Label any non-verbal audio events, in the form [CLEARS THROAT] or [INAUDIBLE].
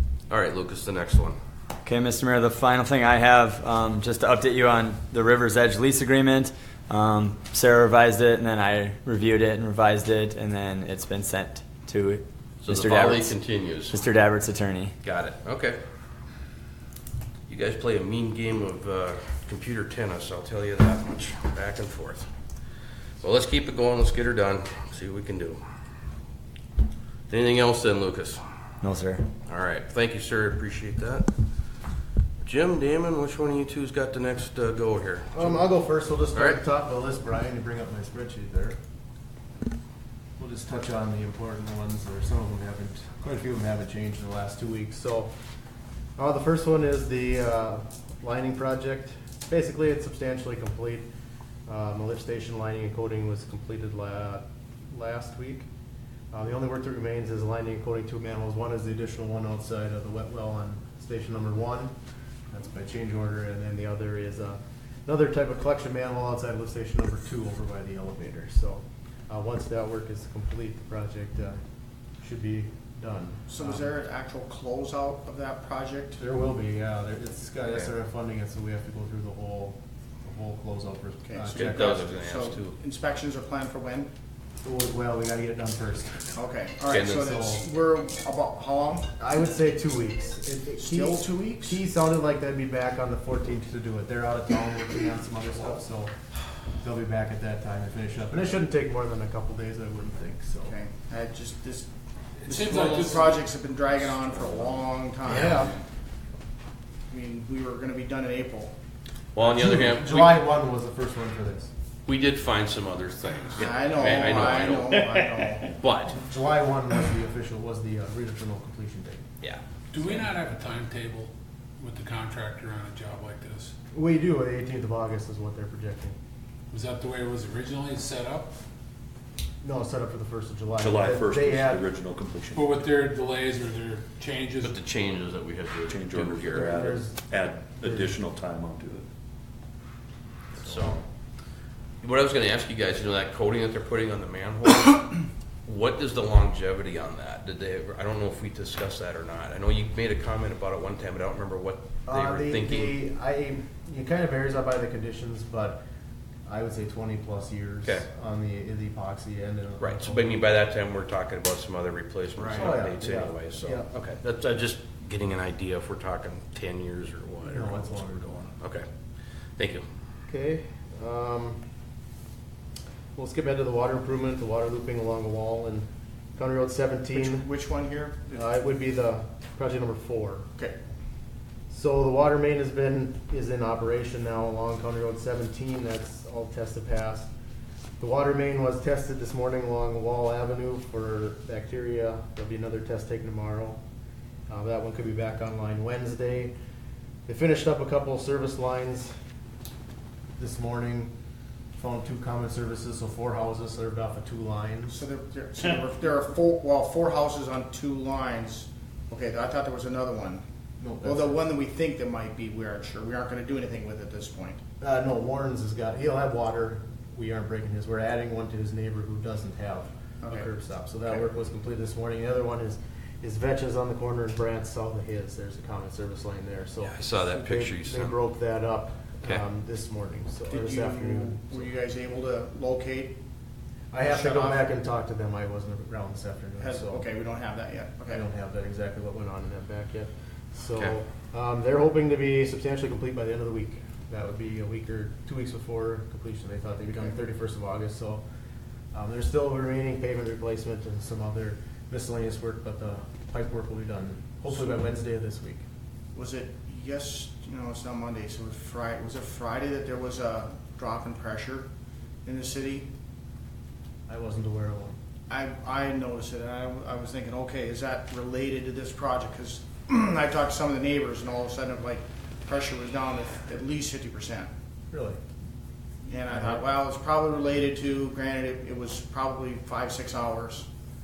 alright, Lucas, the next one. Okay, Mr. Mayor, the final thing I have, um, just to update you on the River's Edge lease agreement. Um, Sarah revised it, and then I reviewed it and revised it, and then it's been sent to So the Mr. volley Dabbert's, continues, Mr. Dabbert's attorney. got it, okay. You guys play a mean game of, uh, computer tennis, I'll tell you that much, back and forth. Well, let's keep it going, let's get her done, see what we can do. Anything else then, Lucas? No, sir. All right, thank you, sir, appreciate that. Jim, Damon, which one of you two's got the next uh, go here? Um, I'll go first. We'll just All start right. at the top of the list, Brian. You bring up my spreadsheet there. We'll just touch on the important ones, or some of them haven't, quite a few of them haven't changed in the last two weeks. So, uh, the first one is the, uh, lining project. Basically, it's substantially complete. Um, the lift station lining and coating was completed la- last week. Uh, the only work that remains is lining and coating two manholes. One is the additional one outside of the wet well on station number one. That's by change order, and then the other is, uh, another type of collection manhole outside of lift station number two over by the elevator. So, uh, once that work is complete, the project, uh, should be done. So is Um, there an actual closeout of that project? there will be, yeah, there, it's got Okay. SRF funding, and so we have to go through the whole, the whole closeout for, Okay, uh, so- check. that was gonna ask So too. Inspections are planned for when? Oh, Well, we gotta get it done first. Okay, all right, Okay, so then- that's, we're about, how long? [LAUGHS] I would say two weeks. It- it- he- Still two weeks? He sounded like they'd be back on the fourteenth to do it, they're out of town working on some other stuff, so they'll be back at that time to finish up, and it shouldn't take more than a couple days, I wouldn't think, so. Okay, I just, this, seems this, like all these this- projects have been dragging on for a long time. Yeah, I mean, we were gonna be done in April. Well, on the other hand, we- July one was the first one for this, We did find some other things. I know, I- I know, I I know, I [LAUGHS] know. but, July one was the official, was the uh, redeterminal completion date. yeah, Do we not have a timetable with the contractor on a job like this? We do, the eighteenth of August is what they're projecting. Was that the way it was originally set up? No, set up for the first of July. July They- first was They the had, original completion. But with their delays or their changes, but the changes that we had to Change do order here, here, There's- add, add additional time onto it. so. What I was gonna ask you guys, you know, that coating that they're putting on the manhole, [COUGHS] what is the longevity on that? Did they, I don't know if we discussed that or not. I know you made a comment about it one time, but I don't remember what they uh, were the, thinking. the, I, it kind of varies out by the conditions, but I would say twenty plus years Okay. on the, the epoxy end. and- Right, so I mean, by that time, we're talking about some other replacements and Right. Oh, yeah, updates yeah, anyway, so, yeah. okay. That's, I'm just getting an idea if we're talking ten years or what. or No, it's what longer. we're going. Okay, thank you. Okay, um, we'll skip ahead to the water improvement, the water looping along the wall and County Road seventeen. Which one here? Uh, it would be the project number four. Okay, So the water main has been, is in operation now along County Road seventeen, that's all tested pass. The water main was tested this morning along Wall Avenue for bacteria, there'll be another test taken tomorrow. Uh, that one could be back online Wednesday. They finished up a couple of service lines this morning, found two common services, so four houses served off of two lines. so there, there, so there were- there are four, well, four houses on two lines. Okay, I thought there was another one. No, Well, that's- the one that we think that might be, we aren't sure, we aren't gonna do anything with at this point. Uh, no, Warren's has got, he'll have water, we aren't breaking his, we're adding one to his neighbor who doesn't have a Okay. curb stop, so that Okay. work was completed this morning, the other one is, is Vetch's on the corner and Brandt's south of his, there's a common service lane there, so. Yeah, I saw that they- picture you They sent. broke that up, Okay. um, this morning, so, or Did this you, afternoon. were you guys able to locate? I have to shut go off? back and talk to them, I wasn't around this afternoon, Has, so. okay, we don't have that yet, I okay. don't have that exactly what went on in that back yet, Okay. so, um, they're hoping to be substantially complete by the end of the week. That would be a week or two weeks before completion, they thought they'd be done thirty-first of August, so. Um, there's still remaining pavement replacement and some other miscellaneous work, but the pipe work will be done hopefully by Wednesday of this week. Was it, yes, no, it's not Monday, so it was Friday, was it Friday that there was a drop in pressure in the city? I wasn't aware of one. I, I noticed it, and I, I was thinking, okay, is that related to this project? Because [CLEARS THROAT] I talked to some of the neighbors, and all of a sudden, like, pressure was down at, at least fifty percent. Really? And I thought, well, it's probably related to, granted, it, it was probably five, six hours